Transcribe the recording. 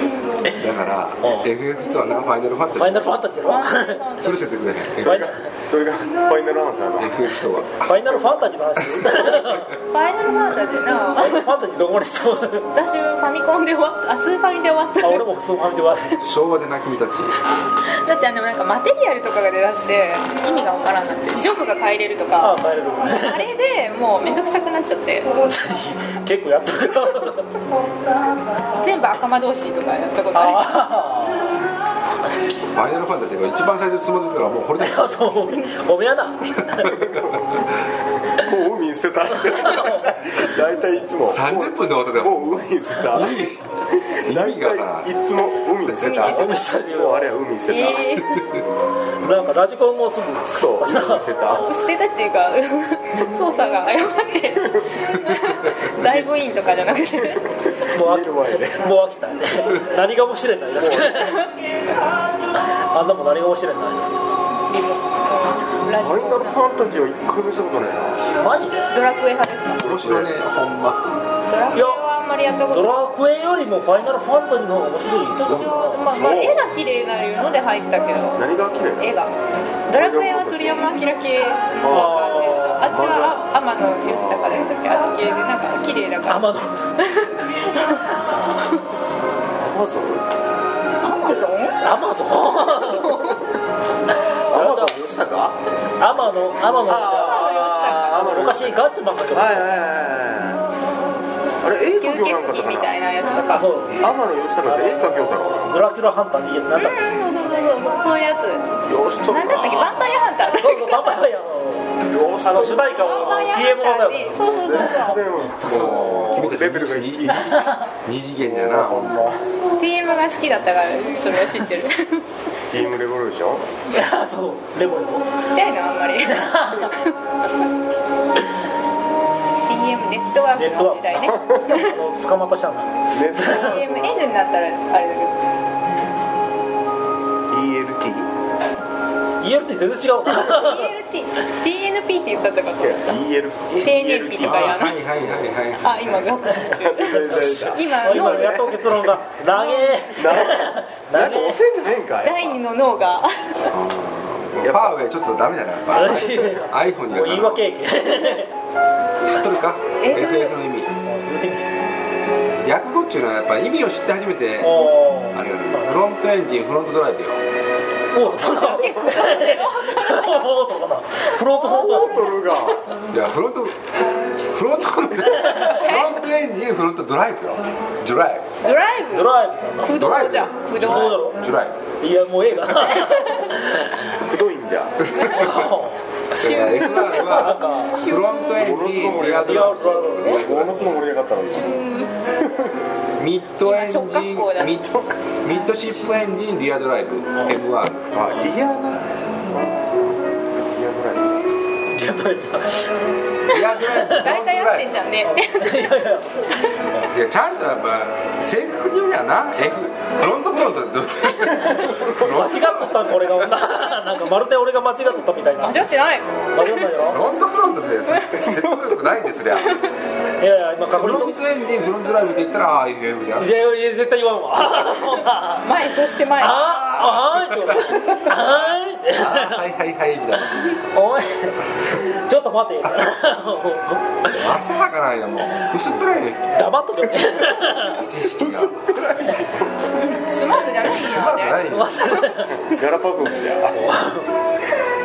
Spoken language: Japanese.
だからうん FF とはなファイナルファンファイタナルファンタジーやろ ジーそれ説明くれファイナそれがファイナルアンサーの FF とはファイナルファンタジーの話ファイナルファンタジーなファンタジーどこまでしとる 私はファミコンで終わったあスーファミで終わっあた俺も普通のファミでは昭和でな君たちだってあのなんかマテリアルとかが出だして意味がわからんなってジョブが変えれるとああか帰れるあれでもう面倒くさくなっちゃって 結構やったけど全部赤魔同士とかやったことある あファイナルファンタジーが一番最初につまずいたからもうこれだよあそうおめえやなもう海に捨てた大体いつも30分で終わったでももう海に捨てた意味がわからんいつも海に捨てた海に捨てたもうあれは海に捨てた、えなんかラジコンもすぐそう海に捨てたー、捨てたっていうか 操作が誤 って大部員とかじゃなくてもう見る前で飽もう飽きたね何が面白いんだいですけどあんなもん何が面白いんだいですけどリモラジファイナルコンファンタジーは一回もしたことないなマジでドラクエ派ですか面白いねほんまドラクエはあんまりやったことドないラクエよりもファイナルファンタジーの方が面白い特徴、まあ、まあ絵が綺麗ないうので入ったけど何が綺麗な絵がドラクエは鳥山明系のさあっちはあ天野義高でしたっけあっち系でなんか綺麗だからアマゾンアマゾンアマゾンアマゾンアマゾン吉高アマのアマのああアマゾン昔ガッチャマンかけはいたはいはいはいあれ絵描吸きよ血うなんか鬼かみたないなやつとかあそうう天野義高って絵描きようたのかドラキュラハンター逃げるなんだっけんそうそうそな義高うそうそういうやつなんだったっけバンパイアハンターだっそうそうけバンパ義イア高のあの主題歌バンをパイア TM ハンタのだーによそうそうそうそうもう僕レベルが低い二次元だなほんま TM が好きだったからそれは知ってるちティームレボリューションいやそうレモンもっちゃいのあんま り TM ネットワーネックトのワ時ー代ねクあの捕まったしたんだネッ TMN になったらあれだけど ELT 言えるって全然違う TLT TNP って言ったとかと ELT 定年日とあかはいやなはいはいはいはいあ今学習中今今脳のやっと結論が長えなんか押せんじゃねえんか第二の脳がファーウェイちょっとダメだなやっぱ iPhone にはもう言い訳やけ知っとるかえ FF の意味言うてみて訳語っていうのはやっぱ意味を知って初めておーあれなんですよフロントエンジンフロントドライブよおーとかなおーとかなフロートフロート取るがいやフロントフロントフロントエンジンフロントドライブよドライドライブドライブ駆ブドライ動ブじゃんド駆駆動動だろドライいやもうええがなくどいんじゃブで F なんはかフロントエンジンリアドリアラルドラゴンねものすごい盛り上がったのミッドエンジン今直角行だミッドミッドシップエンジンリアドライブ FR 今あリアなリアぐらいじゃあどうやったリアドライブ大体やってんじゃんいねやいやいやちゃんとやっぱ正確に言うやな F フロントフロントってどうフ間ロ違ンっトとったんこれがななんかまるで俺が間違っとったみたいな間違ってない間違ったフよロントフロントって説得力ないんですりゃいやいや今 フ確ロ認ントエンジンフロントドライブって言ったらああ FF じゃんいやいや絶対言わん わそんな前そして前ああーいって俺ああはいはいはいみたいなーいお前ちょっと待て浅はかないよもう薄っぺらいよ黙っとけよ知識がスマートじゃないよつまらあなれいよガラパゴスじゃ